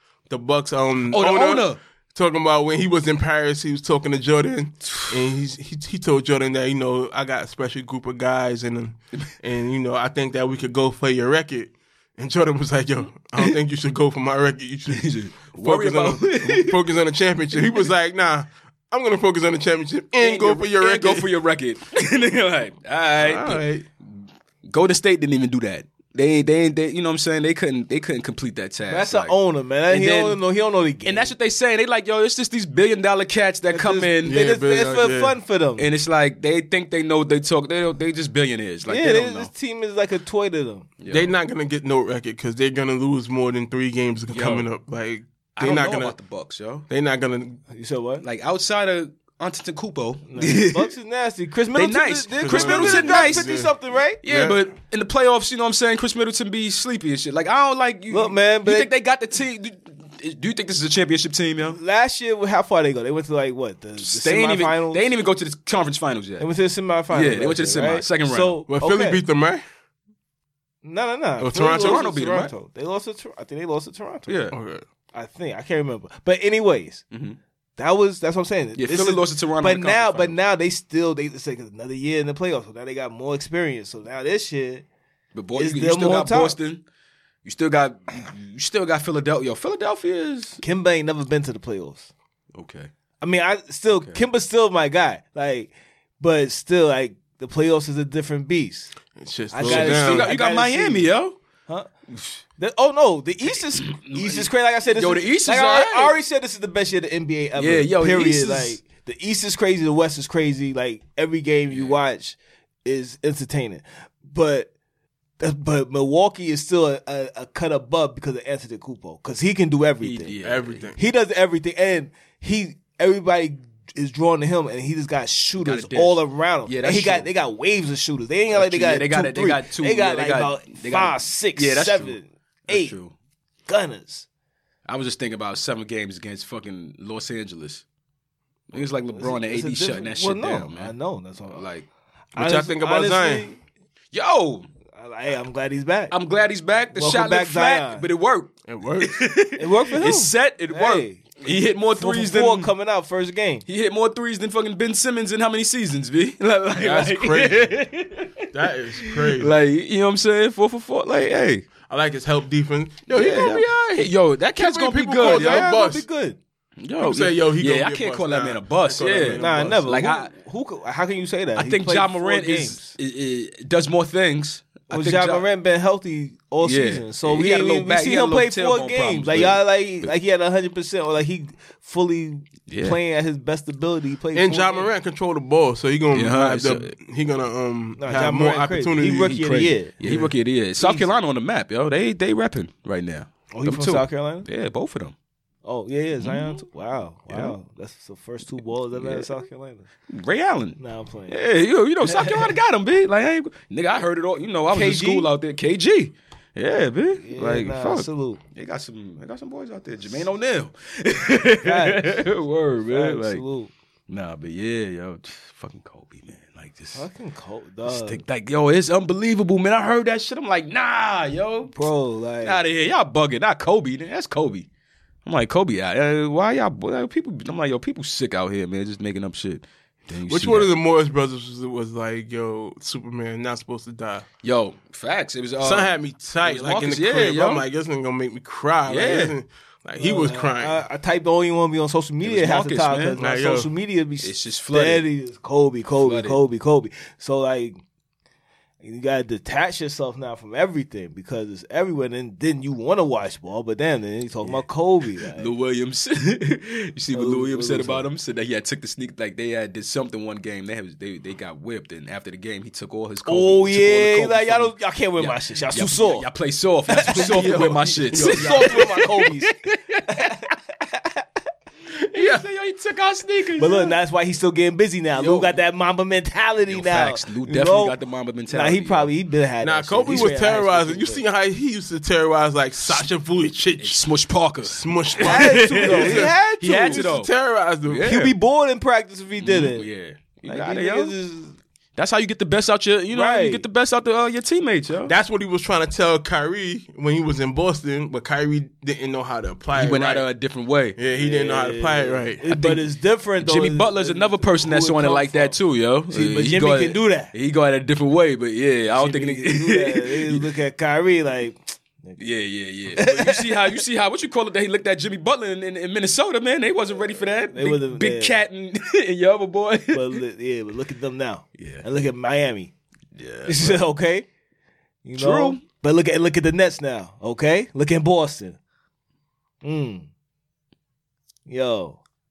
the Bucks, um, Oh, the owner. talking about when he was in Paris, he was talking to Jordan, and he's, he he told Jordan that you know I got a special group of guys, and and you know I think that we could go play your record. And Jordan was like, "Yo, I don't think you should go for my record. You should, worry focus on about- the, focus on the championship." He was like, "Nah, I'm gonna focus on the championship and, go for your and record. Go for your record. And they're like, all right. All right. Golden State didn't even do that. They, they, they, you know what I'm saying? They couldn't, they couldn't complete that task. That's like, an owner, man. He then- don't know. He don't know the game. and that's what they saying. They like, yo, it's just these billion dollar cats that come in, They Yeah, just, but, it's uh, for yeah. fun for them. and it's like they think they know what they talk. They don't, they just billionaires. Like yeah, they they- don't know. this team is like a toy to them. They're not gonna get no record because they're gonna lose more than three games coming up. Like I they're don't not know gonna. about the Bucks, yo. they're not gonna. You said what? Like outside of Antetokounmpo, Bucks is nasty. Chris Middleton, nice. did- did Chris Middleton drop nice. fifty Yeah. something, right? Yeah, Yeah. but in the playoffs, you know what I'm saying? Chris Middleton be sleepy and shit. Like, I don't like you. Look, man, but- you think they got the team? Do, do you think this is a championship team, yo? Last year, how far they go? They went to like what the, the They ain't, even, semifinals. they ain't even go to the conference finals yet. They went to the semifinals. Yeah, they went to the last semi, year, right? second round. So, Well, Philly okay. beat them, right? No, no, no. Oh, Philly Toronto- lost Toronto to beat 'em, right? Toronto. They lost to. Tor- I think they lost to Toronto. yeah. Okay. I think I can't remember. But anyways, Mhm. that was that's what I'm saying. Yeah, This Philly is- lost to Toronto But in the now, conference but finals. now they still they it's like another year in the playoffs. So now they got more experience. So now this year, But boy, you, It's you them still all got time. Boston. You still got you still got Philadelphia. Yo, Philadelphia is Kimba ain't never been to the playoffs. okay. I mean, I still Kimba's still my guy. Like, but still, like the playoffs is a different beast. It's just I slow gotta down. You see- got, I you got gotta Miami, see. yo. The- oh no, the East is East is crazy. Like I said, this Yo, is, the East is like I, already- I alright. already said this is the best year the NBA ever. Yeah, yo, the period. East is- like the East is crazy. The West is crazy. Like every game you watch is entertaining, but but Milwaukee is still a, a, a cut above because of Anthony Cupo because he can do everything. He, yeah. Everything. does everything, and he everybody. Is drawn to him, and he just got shooters Got a dish. all around him. Yeah, Yeah, that's and he got true. they got waves of shooters. They ain't got like they true. got Yeah, they got two, it. They three. got two. They got Yeah, they like got- about they got- five, six, Yeah, that's true. seven, That's eight true. gunners. I was just thinking about seven games against fucking Los Angeles. It was like LeBron It's a and AD shutting different- that well, shit no, down, man. I know that's all. Like, Like, What y'all think about Zion? yo, Hey, I'm glad he's back. I'm glad he's back. The Welcome shot looked back, flat, Zion. but it worked. It works. it worked for him. It's set. Hey. It worked. He hit more Four for threes four than coming out first game. he hit more threes than fucking Ben Simmons in how many seasons, V? Like, like- That's like- crazy. that is crazy. Like, you know what I'm saying? Four for four. Like, hey, I like his help defense. Yo, he yeah, gonna be all yo. right. Yo, that cat's many gonna be people call good, Zion yo. a That'd bust? be good. Yo, say, yo, he gonna yeah, be I a can't bust. call that Nah, man a I bust. can't call that Yeah, man a Nah, bust. never. Like, Like I- I, who? could- How can you say that? I think John Morant games. is i i- does more things. I Well, think John Ja- Morant been healthy all Yeah. season, so Yeah, he we, had a we, little we back- he see had a him play little four tailbone games. problems, like but- y'all, like like he had hundred percent, or like he fully Yeah. playing at his best ability. He played And four John games. Morant control the ball, so he gonna Yeah, have so- the, he gonna um Nah, have Ja more Morant crazy. opportunities. He rookie of the crazy. year. Yeah, he rookie of the year. South Carolina on the map, yo. They they repping right now. Oh, he Them from two. Mm-hmm. South Carolina. Yeah, both of them. Oh yeah, yeah, Zion. too. Wow, wow, that's the first two balls I've had in South Carolina. Ray Allen. Now I'm playing. Yeah, you, you know South Carolina got him, b. Like, I ain't, nigga, I heard it all. You know, I was in KG? school out there. KG. Yeah, b. Yeah, like, nah, fuck. salute. They got some. They got some boys out there. Jermaine O'Neal. Facts. Word, man. Facts, Like, salute. nah, but yeah, yo, fucking Kobe, man. Like, just. Fucking cold, just dog. think, like, yo, it's unbelievable, man. I heard that shit. I'm like, nah, yo, Bro, like, out of here. Y'all bugging. Not Kobe. Nigga. That's Kobe. I'm like, Kobe, uh, why y'all uh, people? I'm like, yo, people sick out here, man, just making up shit. Then you Which see one that. of the Morris brothers was, was like, yo, Superman not supposed to die? Yo, facts. It was. Uh, Son had me it tight, was like Marcus, in the yeah, crib. yo. I'm like, this ain't gonna make me cry. Yeah. Uh, Like, this ain't- like he was crying. I, I typed the only one be on social media was half the Marcus, time man. because my Nah, yo. social media be it's just just flooded. steady. as Kobe, Kobe, Flooded. Kobe, Kobe. So like, you gotta detach yourself now from everything because it's everywhere. And then, then you want to watch ball, but damn, then you talking about Kobe. like. Oh, Lou Williams. you see what Lou- Lou Williams Lou said about him? Said that he had took the sneak like they had did something one game. They had, they they got whipped, and after the game, he took all his. Kobe, Oh he took all the yeah, Kobe like y'all from don't, y'all can't wear my shit. Y'all Y'all, too soft. y'all play soft. Y'all too soft to wear my shit. Too soft with my Kobe's. yeah, he took our sneakers. But look, that's why he's still getting busy now. Yo. Lou got that Mamba mentality Yo, now. facts. Lou You definitely know? got the Mamba Nah, mentality. he probably he been had. Nah, that shit. Kobe He's was been high school terrorizing. kid, You but- seen how he used to terrorize like Sasha Vujicic, Smush Parker. smush. He had to, though. He had He had to, used though. terrorize them. Yeah. He'd be bored in practice if he didn't. Oh, Yeah. You Like, got these it, yo. niggas is- That's how you get the best out your, you know, how you Right. get the best out the, uh, your teammates, yo. That's what he was trying to tell Kyrie when he was in Boston, but Kyrie didn't know how to apply he it. went right. out a different way. yeah, he didn't know how to apply it right. but it's different though. Jimmy It's- Butler's it's- another person who that's it on it come like that from. too, yo. Uh, See, but He Jimmy go at- can do that. He go out a different way, but yeah, I don't Jimmy think can do that. They nigga. look at Kyrie like yeah, yeah, yeah. But you see how you see how what you call it that he looked at Jimmy Butler in, in, in Minnesota, man. They wasn't ready for that. They big wasn't- big yeah. cat and, and your other boy. but li- yeah, but look at them now. Yeah. And look at Miami. Yeah. okay. You True. know? But look at look at the Nets now, okay? Look in Boston. Mm. Yo,